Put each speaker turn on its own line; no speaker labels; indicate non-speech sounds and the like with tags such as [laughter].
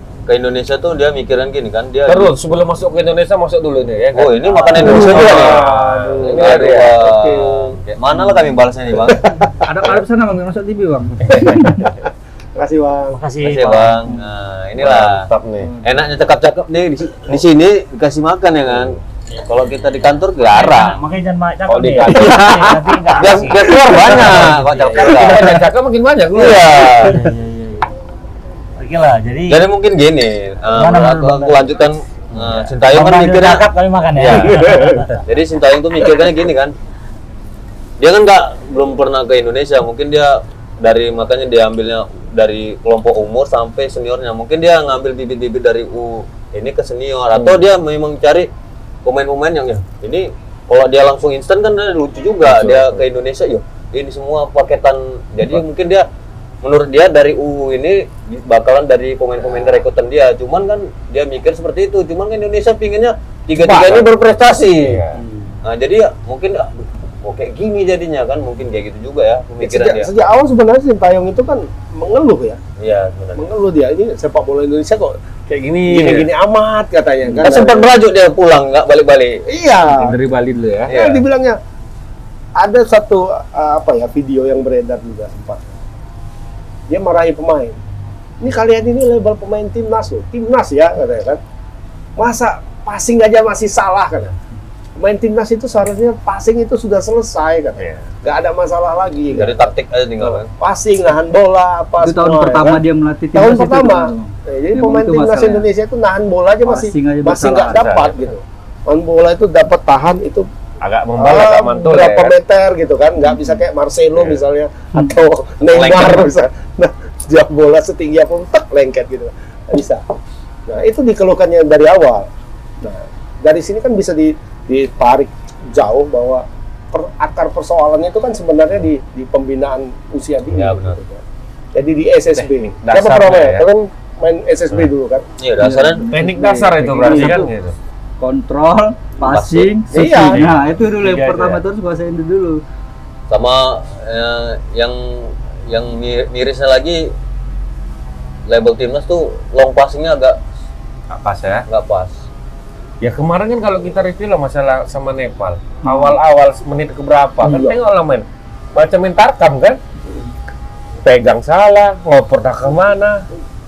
ke Indonesia tuh dia mikirin gini kan dia
Terus sebelum masuk ke Indonesia masuk dulu nih ya kan?
oh ini makanan Indonesia juga nih
Aduh, ini ada
Aduh,
ya.
Bang. Kayak mana lah kami balasnya nih bang [laughs]
Ada ada sana Bang masuk TV, Bang. [laughs]
Makasih, Bang.
Makasih,
Makasih
Pak.
bang nah inilah
Mantap nih.
enaknya cakep-cakep nih di, di sini dikasih makan ya kan kalau kita di kantor garang
Makanya jangan banyak
Kalau di kantor.
Nanti nggak [laughs]
biar
kasih.
biar keluar banyak
Kita
cakep
banyak cakap makin banyak
iya
Oke lah, jadi
jadi mungkin gini
Gimana,
aku, aku lanjutkan eh, Sintayong kan mikirnya
cakep kami makan ya.
Iya. [laughs] Jadi Sintayong tuh mikirnya gini kan. Dia kan nggak belum pernah ke Indonesia, mungkin dia dari makanya dia ambilnya dari kelompok umur sampai seniornya. Mungkin dia ngambil bibit-bibit dari U ini ke senior atau dia memang cari pemain-pemain yang ya. Ini kalau dia langsung instan kan lucu juga. Dia ke Indonesia yuk ini semua paketan. Jadi mungkin dia menurut dia dari U ini bakalan dari pemain-pemain rekrutan dia. Cuman kan dia mikir seperti itu. Cuman kan Indonesia pinginnya tiga-tiga ini
kan?
berprestasi.
Iya.
nah jadi ya mungkin aduh, kok kayak gini jadinya kan? Mungkin kayak gitu juga ya pemikiran
Sejak,
dia.
sejak awal sebenarnya Sintayong itu kan mengeluh ya.
iya sebenarnya.
Mengeluh dia. Ini sepak bola Indonesia kok
Kayak gini.
gini-gini amat katanya kan.
kan sempat merajuk dia pulang nggak balik-balik
Iya.
Dari Bali dulu ya.
Iya.
Kan dibilangnya ada satu uh, apa ya video yang beredar juga sempat. Dia marahi pemain. Ini kalian ini label pemain timnas loh, timnas ya katanya kan. Masa passing aja masih salah kan? Pemain timnas itu seharusnya passing itu sudah selesai kan?
Iya.
Gak ada masalah lagi.
dari
Kan?
taktik aja tinggal kan
Passing, nahan bola, apa
itu tahun
semua, ya
pertama
kan?
dia melatih
tahun
timnas itu,
pertama. Eh, jadi
Memang
pemain
itu
timnas. Indonesia itu nahan bola aja masih
Passing aja
masih nggak dapat gitu. Nahan bola itu dapat tahan itu
Agak membalak,
ah,
agak mantul ya.
berapa meter gitu kan, nggak bisa kayak Marcelo
Iya.
misalnya atau Neymar
Lengket.
bisa. Nah, jam bola setinggi apa tek lengket gitu. Nggak bisa. Nah, itu dikeluhkannya dari awal. Nah, dari sini kan bisa di- ditarik jauh bahwa per- akar persoalannya itu kan sebenarnya di, di pembinaan usia dini.
Ya, benar.
gitu kan. Jadi di SSB.
Teknik
Siapa
dasarnya
pernah main?
ya.
Kalian main SSB dulu kan?
Iya, dasarnya
Teknik dasar itu berarti kan
Itu.
gitu.
Kontrol, passing,
Iya.
shooting. Nah, itu dulu yang
itu
pertama
ya.
terus kuasain itu dulu.
sama eh, yang yang mir- mirisnya lagi label timnas tuh long passingnya agak
Apa ya?
nggak pas.
Ya kemarin kan kalau kita review lah masalah sama Nepal. Awal-awal menit keberapa kan
Iya.
tengok lah main. Macam main tarkam kan. Pegang salah, ngoper tak ke mana.